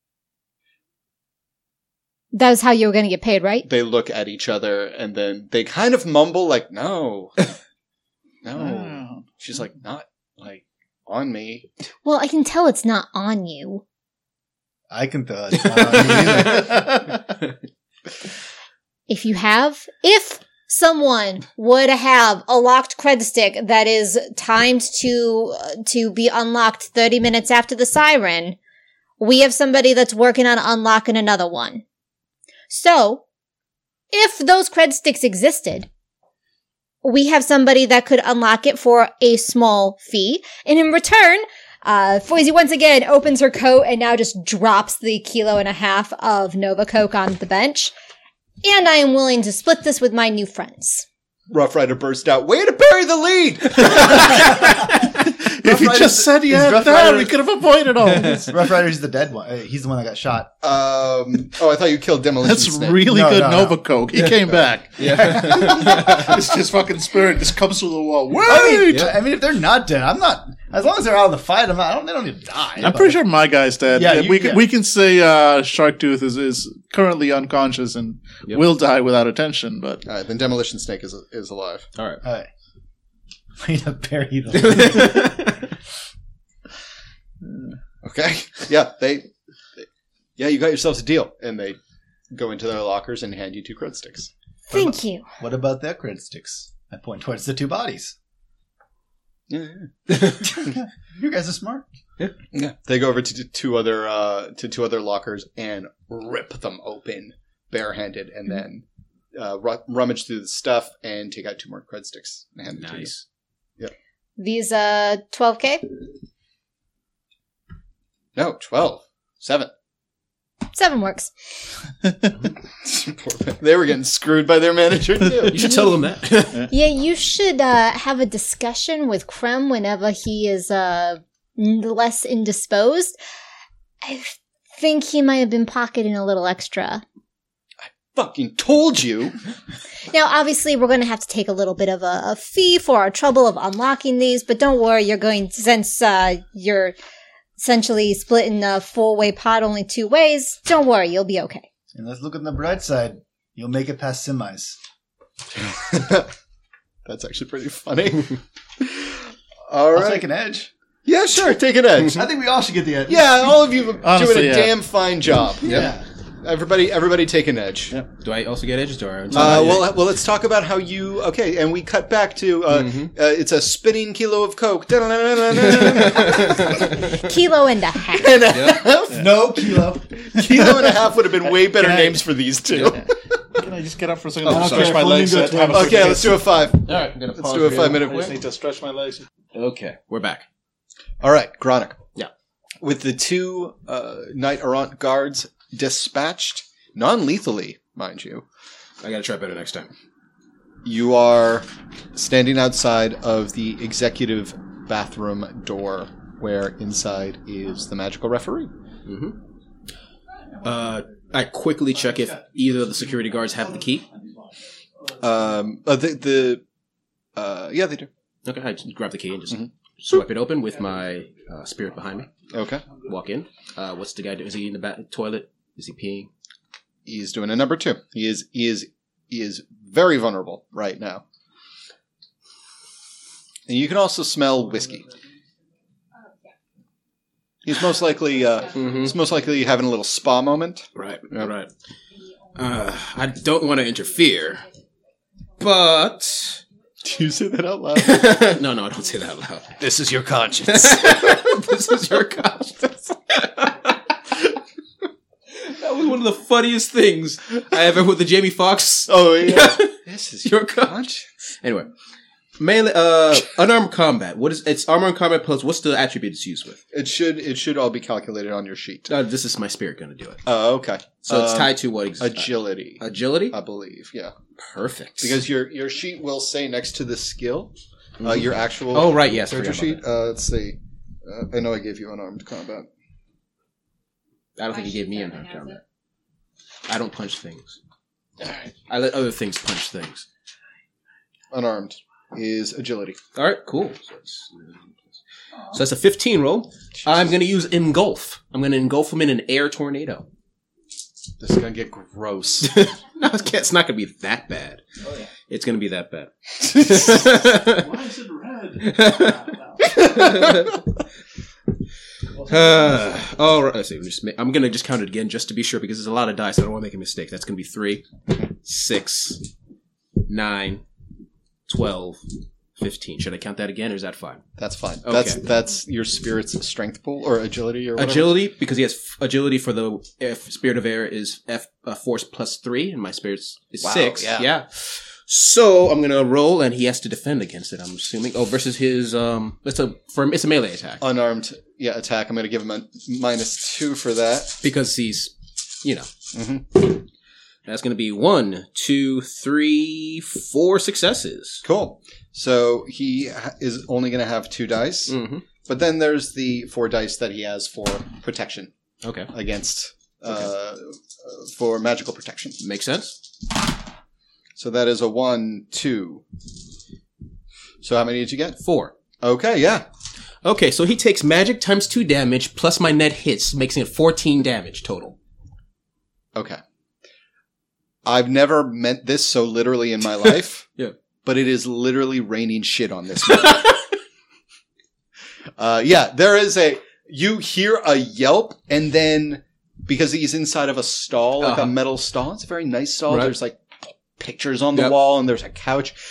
That was how you were going to get paid, right? They look at each other and then they kind of mumble like, "No, no." Oh. She's like, "Not like on me." Well, I can tell it's not on you. I can tell. It's not on you either. If you have, if someone would have a locked cred stick that is timed to uh, to be unlocked 30 minutes after the siren, we have somebody that's working on unlocking another one. So, if those cred sticks existed, we have somebody that could unlock it for a small fee, and in return, uh, Foisey once again opens her coat and now just drops the kilo and a half of Nova Coke on the bench. And I am willing to split this with my new friends. Rough Rider burst out, "Way to bury the lead!" if you just said you is had Rough that, Rider- we could have avoided all this. Rough Rider's the dead one. Uh, He's the one that got shot. Um, oh, I thought you killed Demolition That's Snake. really No, good no, no. Nova Coke. He came back. Yeah. it's just fucking spirit just comes through the wall. Wait! I mean, I mean, if they're not dead, I'm not. As long as they're out of the fight, I'm not. I don't. They don't need to die. I'm pretty sure my guy's dead. Yeah, Yeah, you- we can yeah. we can say uh, Sharktooth is, is currently unconscious and Yep. will die without attention, but All right, then Demolition Snake is is alive. All right. All right. Way to bury them. Okay, yeah, they, they- yeah, you got yourselves a deal, and they go into their lockers and hand you two cred sticks. Thank you. what about their cred sticks? I point towards the two bodies. Yeah, You guys are smart. yeah. They go over to t- two other uh, to two other lockers and rip them open barehanded, and then uh, ru- rummage through the stuff and take out two more cred sticks. And hand them to you. Nice. These uh 12k? No, twelve. Seven. Seven works. Poor man. they were getting screwed by their manager too. You should tell them that. Yeah, you should uh have a discussion with Krem whenever he is uh n- less indisposed. I think he might have been pocketing a little extra. Fucking told you. Now, obviously, we're going to have to take a little bit of a, a fee for our trouble of unlocking these, but don't worry, you're going since uh, you're essentially splitting a four-way pot only two ways. Don't worry, you'll be okay. And let's look on the bright side. You'll make it past semis. That's actually pretty funny. All right. I'll take an edge. yeah, sure. Take an edge. I think we all should get the edge. yeah, all of you are doing Honestly, a yeah. damn fine job. Yeah. Everybody, everybody, take an edge. Yep. Do I also get edges, or? Uh, well, well, let's talk about how you. Okay, and we cut back to uh, uh, it's a spinning kilo of coke. kilo Kilo and a half. No kilo. and a half would have been way better Can I- names for these two. Can I just get up for a second? Oh, I'll sorry. stretch my Let me legs. go out, to have a quick Okay, piss. let's do a five. all right, I'm gonna Let's do a five minute I just need break. to stretch my legs. Okay, we're back. All right, Gronic. Yeah. With the two uh, knight errant guards dispatched non lethally, mind you, I gotta try better next time. You are standing outside of the executive bathroom door, where inside is the magical referee. Uh, I quickly check if either of the security guards have the key. Um, uh, the the uh, yeah, they do. Okay, I just grab the key and just Mm-hmm. swipe it open with my uh, spirit behind me. Okay, Walk in. Uh, what's the guy doing? Is he in the back toilet? Is he peeing? he's doing a number two. He is he is he is very vulnerable right now, and you can also smell whiskey. Oh, He's most likely uh, Mm-hmm. he's most likely having a little spa moment. Right. All right. Uh, I don't want to interfere, but Did you say that out loud? no, no, don't say that out loud. this is your conscience. this is your conscience. that was one of the funniest things I ever with the Jamie Foxx. oh yeah, this is Your conscience. Anyway, melee, uh, unarmed combat. What is it's armor and combat plus? What's the attribute it's used with? It should it should all be calculated on your sheet. Uh, this is my spirit going to do it. Oh, okay. So it's Um, tied to what exactly? agility, agility. I believe. Yeah, uh, Perfect. because your your sheet will say next to the skill, uh, your actual oh right, yes. character forgot about sheet. Uh, let's see. Uh, I know I gave you unarmed combat. that. I don't think he gave me unarmed combat. I don't punch things. I let other things punch things. Unarmed is agility. All right, cool. So, it's, so that's a 15 roll. I'm going to use engulf. I'm going to engulf him in an air tornado. This is gonna get gross. no, it can't- it's not going to be that bad. It's going to be that bad. Oh, Why is it red? uh, all right, let's see, we just ma- I'm going to just count it again just to be sure because there's a lot of dice. So I don't want to make a mistake. That's going to be three, six, nine, twelve, fifteen. Should I count that again or is that fine? That's fine. That's Okay. that's your spirit's strength pool or agility or whatever. Agility, because he has f- agility for the F, spirit of air is F uh, force plus three, and my spirit is Wow, six. yeah. Yeah. So I'm gonna roll, and he has to defend against it. I'm assuming. Oh, versus his um, it's a from it's a melee attack Unarmed, yeah, attack. I'm gonna give him a minus two for that. because he's, you know, Mhm. that's gonna be one, two, three, four successes. Cool. So he ha- is only gonna have two dice, hmm but then there's the four dice that he has for protection Okay, against uh, uh, for magical protection. makes sense. So that is a one, two. So how many did you get? Four. Okay, yeah, Okay, so he takes magic times two damage plus my net hits, making it fourteen damage total. Okay. I've never meant this so literally in my life. Yeah. But it is literally raining shit on this. man. uh, yeah, there is a. You hear a yelp, and then because he's inside of a stall, like a Uh-huh. metal stall, it's a very nice stall. Right. There's like pictures on the Yep. wall, and there's a couch,